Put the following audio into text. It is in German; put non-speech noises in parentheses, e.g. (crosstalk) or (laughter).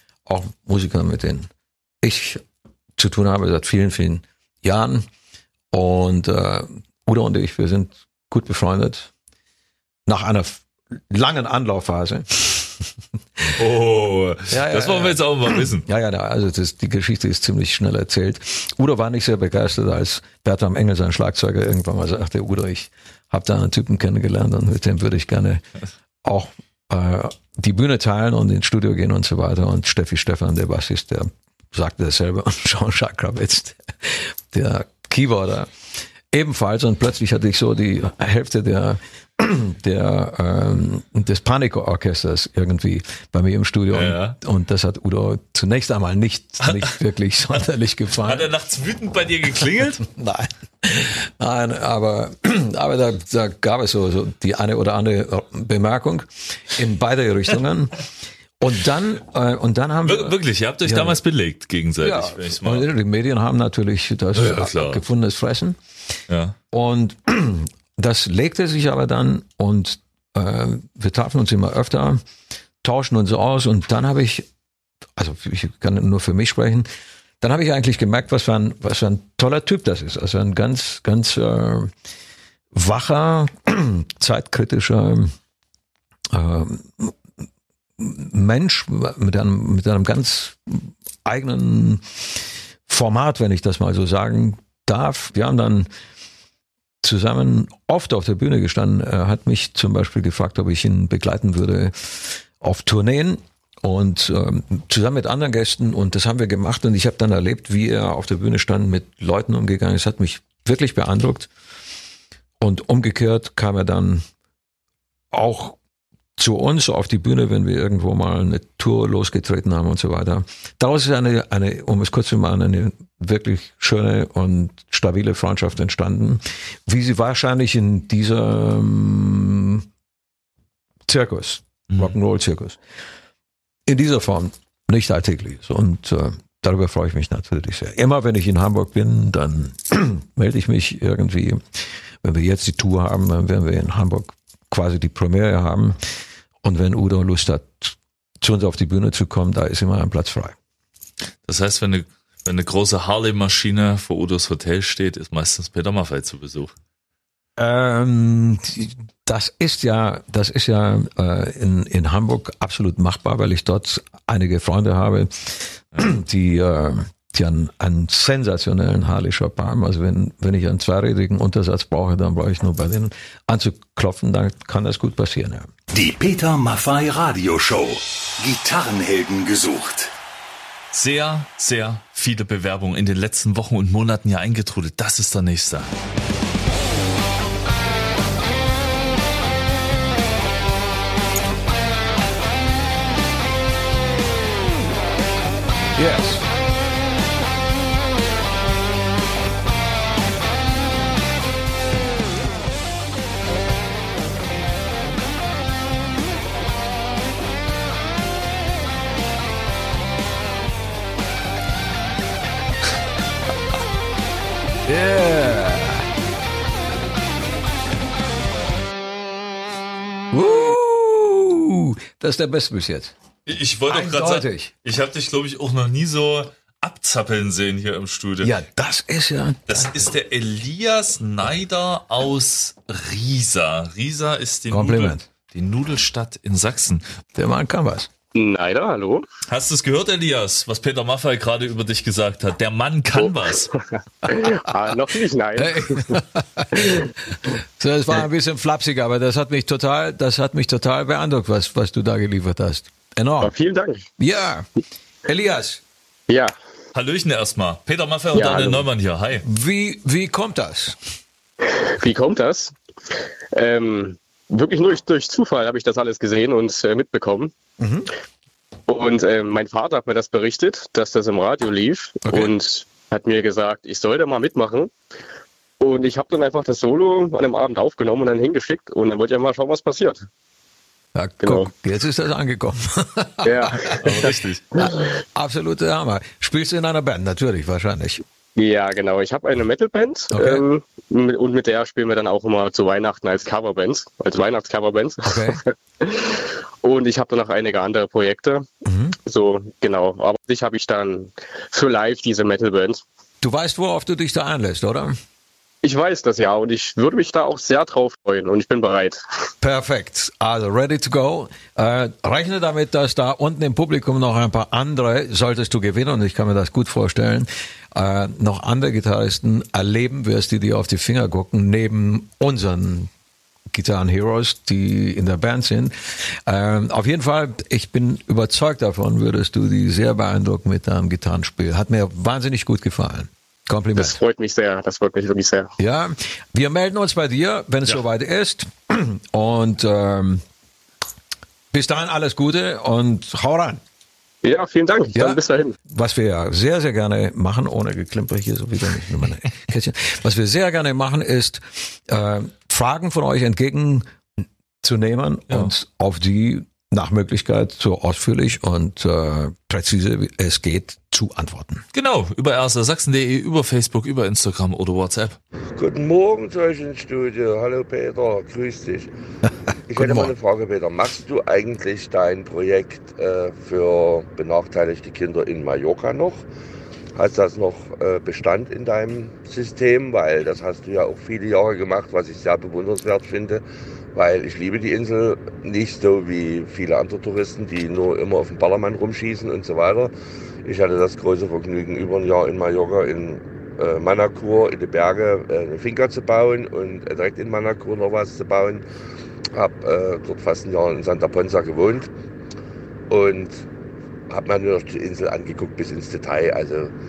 auch Musikern, mit denen ich zu tun habe seit vielen, vielen Jahren. Und äh, Udo und ich, wir sind gut befreundet. Nach einer langen Anlaufphase. (laughs) Oh, Ja, ja, das wollen wir jetzt auch mal wissen. Ja, ja, also das, die Geschichte ist ziemlich schnell erzählt. Udo war nicht sehr begeistert, als Bertram Engel, sein Schlagzeuger, irgendwann mal sagte, Udo, ich habe da einen Typen kennengelernt und mit dem würde ich gerne auch äh, die Bühne teilen und ins Studio gehen und so weiter. Und Steffi Stefan, der Bassist, der sagte dasselbe. Und Jean-Jacques Krawitz, der Keyboarder, ebenfalls. Und plötzlich hatte ich so die Hälfte der (clears throat) der ähm, des Panikorchesters irgendwie bei mir im Studio Ja. und, und das hat Udo zunächst einmal nicht (laughs) nicht wirklich sonderlich Hat gefallen. er nachts wütend bei dir geklingelt? (laughs) Nein, nein, aber (clears throat) aber da, da gab es so, so die eine oder andere Bemerkung in beide Richtungen und dann äh, und dann haben Wir- wir Wirklich, ihr habt euch Ja. damals belegt gegenseitig. ja, mal, die Medien haben natürlich das Ja, gefundenes Fressen. Ja. Und (clears throat) das legte sich aber dann und äh, wir trafen uns immer öfter, tauschen uns aus und dann habe ich, also ich kann nur für mich sprechen, dann habe ich eigentlich gemerkt, was für ein, was für ein toller Typ das ist. Also ein ganz, ganz äh, wacher, (clears throat) zeitkritischer äh, Mensch mit einem, mit einem ganz eigenen Format, wenn ich das mal so sagen darf. Wir haben dann zusammen oft auf der Bühne gestanden. Er hat mich zum Beispiel gefragt, ob ich ihn begleiten würde auf Tourneen und ähm, zusammen mit anderen Gästen und das haben wir gemacht und ich habe dann erlebt, wie er auf der Bühne stand, mit Leuten umgegangen ist, hat mich wirklich beeindruckt und umgekehrt kam er dann auch zu uns auf die Bühne, wenn wir irgendwo mal eine Tour losgetreten haben und so weiter. Daraus ist eine, eine, um es kurz zu machen, eine wirklich schöne und stabile Freundschaft entstanden, wie sie wahrscheinlich in diesem Zirkus, mhm. Rock'n'Roll-Zirkus, in dieser Form nicht alltäglich ist. Und äh, darüber freue ich mich natürlich sehr. Immer wenn ich in Hamburg bin, dann (clears throat) melde ich mich irgendwie, wenn wir jetzt die Tour haben, dann werden wir in Hamburg quasi die Premiere haben. Und wenn Udo Lust hat, zu uns auf die Bühne zu kommen, da ist immer ein Platz frei. Das heißt, wenn eine, wenn eine große Harley-Maschine vor Udos Hotel steht, ist meistens Peter Maffei zu Besuch. Ähm, das ist ja, das ist ja äh, in, in Hamburg absolut machbar, weil ich dort einige Freunde habe, (clears throat) die äh, die einen, einen sensationellen Harley-Shop haben. Also wenn, wenn ich einen zweirädrigen Untersatz brauche, dann brauche ich nur bei denen anzuklopfen, dann kann das gut passieren. Ja. Die Peter Maffei Radioshow. Gitarrenhelden gesucht. Sehr, sehr viele Bewerbungen in den letzten Wochen und Monaten hier eingetrudelt. Das ist der nächste. Yes. Das ist der Beste bis jetzt. Ich wollte auch gerade sagen, ich habe dich, glaube ich, auch noch nie so abzappeln sehen hier im Studio. Ja, das ist ja. Das ist der Elias Neider aus Riesa. Riesa ist die, Nudel, die Nudelstadt in Sachsen. Der Mann kann was. Neider, hallo. Hast du es gehört, Elias, was Peter Maffay gerade über dich gesagt hat? Der Mann kann oh. was. (laughs) ah, noch nicht, nein. Hey. (laughs) so, das war ein bisschen flapsig, aber das hat mich total, das hat mich total beeindruckt, was, was du da geliefert hast. Enorm. Ja, vielen Dank. Ja. Elias. Ja. Hallöchen erstmal. Peter Maffay und ja, Daniel hallo. Neumann hier. Hi. Wie, wie kommt das? Wie kommt das? Ähm, wirklich nur durch, durch Zufall habe ich das alles gesehen und äh, mitbekommen. Mhm. Und äh, mein Vater hat mir das berichtet, dass das im Radio lief okay. und hat mir gesagt, ich soll da mal mitmachen. Und ich habe dann einfach das Solo an dem Abend aufgenommen und dann hingeschickt und dann wollte ich mal schauen, was passiert. Ja, genau. guck, jetzt ist das angekommen. Ja, (laughs) richtig. Absolute Hammer. Spielst du in einer Band? Natürlich, wahrscheinlich. Ja, genau. Ich habe eine Metalband okay. ähm, und mit der spielen wir dann auch immer zu Weihnachten als Coverband, als Weihnachtscoverband. Okay. (laughs) und ich habe dann noch einige andere Projekte. Mhm. So, genau. Aber ich habe ich dann für live diese Metalband. Du weißt, worauf du dich da einlässt, oder? Ich weiß das ja und ich würde mich da auch sehr drauf freuen und ich bin bereit. Perfekt. Also ready to go. Äh, rechne damit, dass da unten im Publikum noch ein paar andere, solltest du gewinnen und ich kann mir das gut vorstellen, äh, noch andere Gitarristen erleben wirst, die dir auf die Finger gucken, neben unseren Gitarren Heroes, die in der Band sind. Ähm, auf jeden Fall, ich bin überzeugt davon, würdest du die sehr beeindrucken mit deinem Gitarrenspiel. Hat mir wahnsinnig gut gefallen. Kompliment. Das freut mich sehr. Das freut mich wirklich sehr. Ja, wir melden uns bei dir, wenn es ja. soweit ist. Und ähm, bis dahin alles Gute und hau rein. Ja, vielen Dank. Ja, Dann bis dahin. Was wir ja sehr, sehr gerne machen, ohne Geklimper hier so wieder nicht nur meine (laughs) Kästchen. Was wir sehr gerne machen, ist äh, Fragen von euch entgegenzunehmen ja. und auf die nach Möglichkeit so ausführlich und äh, präzise wie es geht zu antworten. Genau, über rstersachsen.de, über Facebook, über Instagram oder WhatsApp. Guten Morgen zu euch ins Studio. Hallo Peter, grüß dich. (laughs) Ich hätte mal eine Frage, Peter. Machst du eigentlich dein Projekt äh, für benachteiligte Kinder in Mallorca noch? Hat das noch äh, Bestand in deinem System? Weil das hast du ja auch viele Jahre gemacht, was ich sehr bewundernswert finde weil ich liebe die Insel nicht so wie viele andere Touristen, die nur immer auf dem Ballermann rumschießen und so weiter. Ich hatte das große Vergnügen, über ein Jahr in Mallorca in äh, Manakur in die Berge äh, eine Finca zu bauen und äh, direkt in Manakur noch was zu bauen. Habe äh, dort fast ein Jahr in Santa Ponza gewohnt und habe mir nur noch die Insel angeguckt bis ins Detail. Also